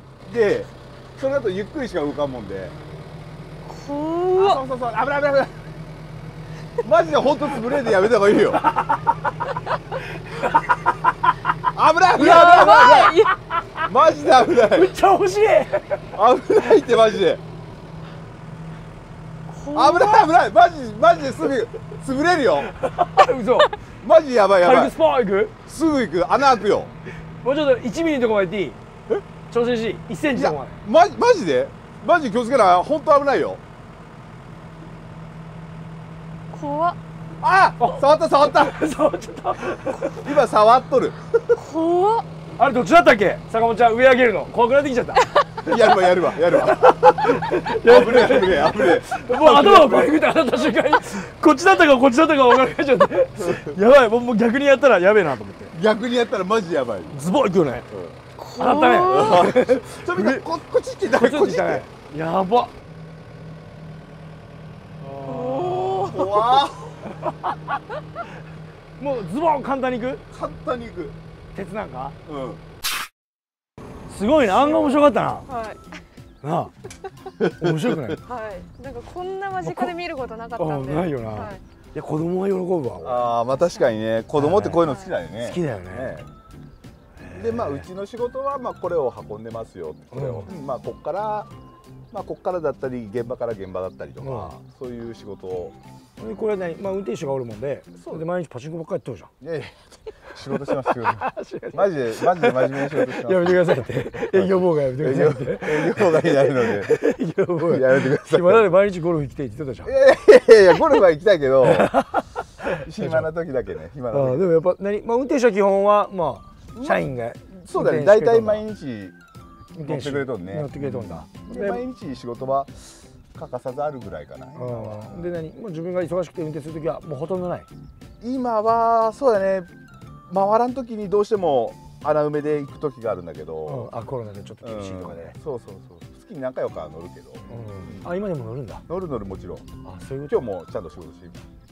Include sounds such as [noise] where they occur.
でその後ゆっくりしか動かんもんで。怖っ。そうそうそう危ない危ない危ない。マジで本当潰れんでやめた方がいいよ。危ない危ない危ない。マジで危ない。めっちゃ欲しい。危ないってマジで。危ない危ない。マジマジですぐ潰れるよ。[laughs] 嘘。マジやばいやばい。軽くスポーンいくすぐ行く。穴開くよ。もうちょっと1ミリのとこまで行っていい？挑戦していい1センチのとこまで。マジマジで？マジ気をつけない本当危ないよ。怖っ。あ触った触った。そうちょっと今触っとる。怖っ。あれどっちだったっけ？坂本ちゃん上上げるの。怖くなってきちゃったやるわやるわやるわ。危ねえ危ねえ危ねえ。もう頭がこういうふうに当たった瞬間にこっちだったかこっちだったか分からなくなっちゃってやばいもうもう逆にやったらやべえなと思って。逆にやったらマジやばい、ズボンいくよね。当たったね。怖っちょみんなここっち行ってこっちこってやば。[laughs] もうズボン簡単にいく？簡単に行く。鉄なんか？うんすごいな。案外面白かったな。はい。なあ。面白くない？い [laughs] はい。なんかこんな間近で見ることなかったんで。あないよな。はい。や子供は喜ぶわ。ああまあ確かにね。子供ってこういうの好きだよね。好きだよね。ね。でまあうちの仕事はまあこれを運んでますよこれを、うまあこっからまあこっからだったり現場から現場だったりとか、そういう仕事をでこれね、まあ、運転手がおるもんでそう。で毎日パチンコばっかりやってるじゃん。いやいや仕事します [laughs] 仕事。マジでマジで真面目に仕事します。やめてくださいって。営業妨害やめてくださいって。営業がいないので。営業妨害。やめてください。今まで毎日ゴルフ行きたいって言ってたじゃん。いやいやいやゴルフは行きたいけど [laughs] 暇な時だけね暇な時。ああでもやっぱ何、まあ、運転手は基本はまあ社員がそうだね。運大体毎日運転手乗ってくれとんね。乗ってくれとんだ、でで毎日仕事は欠かさずあるぐらいかな。で何？もう自分が忙しくて運転する時はもうほとんどない。今はそうだね。回らん時にどうしても穴埋めで行く時があるんだけうん。ど、あコロナでちょっと厳しいとかで、うん。そうそうそう。月に何回かは乗るけど、うん。あ今でも乗るんだ。乗る乗るもちろん。あそういう今日もちゃんと仕事して